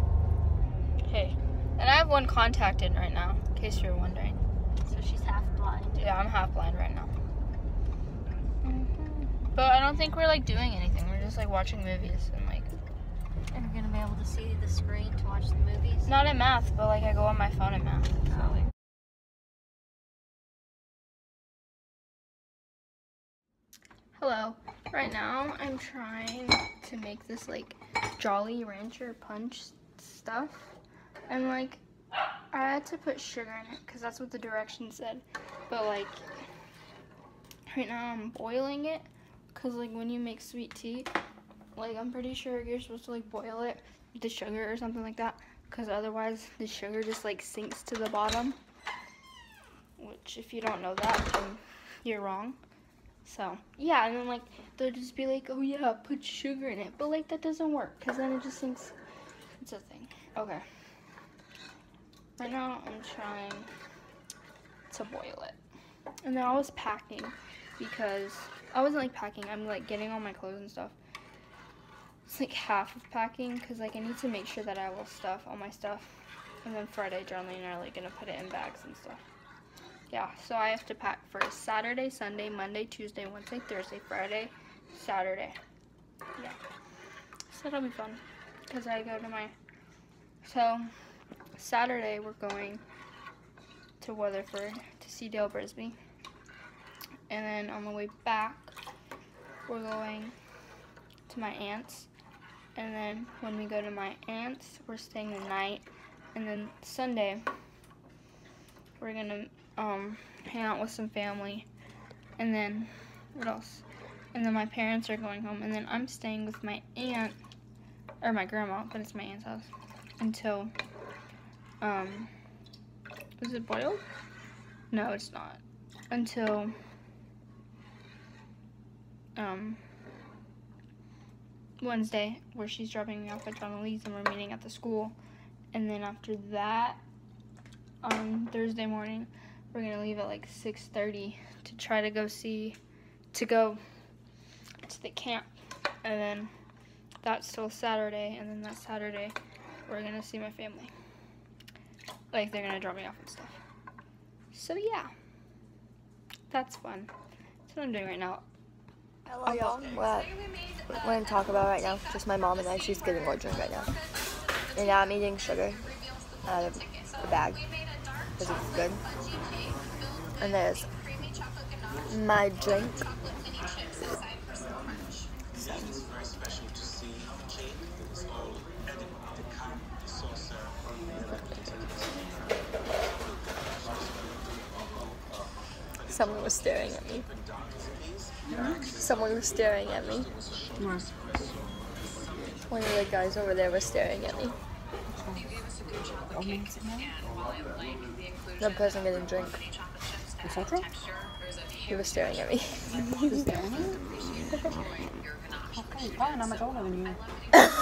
Okay, and I have one contact in right now, in case you're wondering. So she's half blind. Yeah, I'm half blind right now. But I don't think we're like doing anything. We're just like watching movies and like And you're gonna be able to see the screen to watch the movies. not in math, but like I go on my phone in math. So oh. like. Hello. Right now I'm trying to make this like Jolly Rancher punch stuff. And like I had to put sugar in it because that's what the directions said. But like right now I'm boiling it because like when you make sweet tea, like I'm pretty sure you're supposed to like boil it with the sugar or something like that because otherwise the sugar just like sinks to the bottom. which if you don't know that, then you're wrong. So yeah, and then like they'll just be like, oh yeah, put sugar in it, but like that doesn't work because then it just thinks it's a thing. Okay. Right now I'm trying to boil it, and then I was packing because I wasn't like packing. I'm like getting all my clothes and stuff. It's like half of packing because like I need to make sure that I all stuff, all my stuff, and then Friday, John and I are like gonna put it in bags and stuff. Yeah, so I have to pack for Saturday, Sunday, Monday, Tuesday, Wednesday, Thursday, Friday, Saturday. Yeah, so that'll be fun because I go to my. So Saturday we're going to Weatherford to see Dale Brisby, and then on the way back we're going to my aunt's and then when we go to my aunt's, we're staying the night. And then Sunday, we're gonna um, hang out with some family. And then, what else? And then my parents are going home. And then I'm staying with my aunt, or my grandma, but it's my aunt's house, until, um, is it boiled? No, it's not. Until, um, Wednesday, where she's dropping me off at John Lee's and we're meeting at the school. And then after that, on Thursday morning, we're gonna leave at like 6:30 to try to go see, to go to the camp. And then that's still Saturday, and then that Saturday, we're gonna see my family. Like they're gonna drop me off and stuff. So yeah, that's fun. That's what I'm doing right now. Oh, y'all, what we're going to talk about right now, just my mom and I, she's getting more drink right now. And now I'm eating sugar out of the bag because it's good. And there's my drink. So, Someone was staring at me. Someone was staring at me. One of the guys over there was staring at me. The person getting drink. He was staring at me. Okay, fine. I'm much older than you.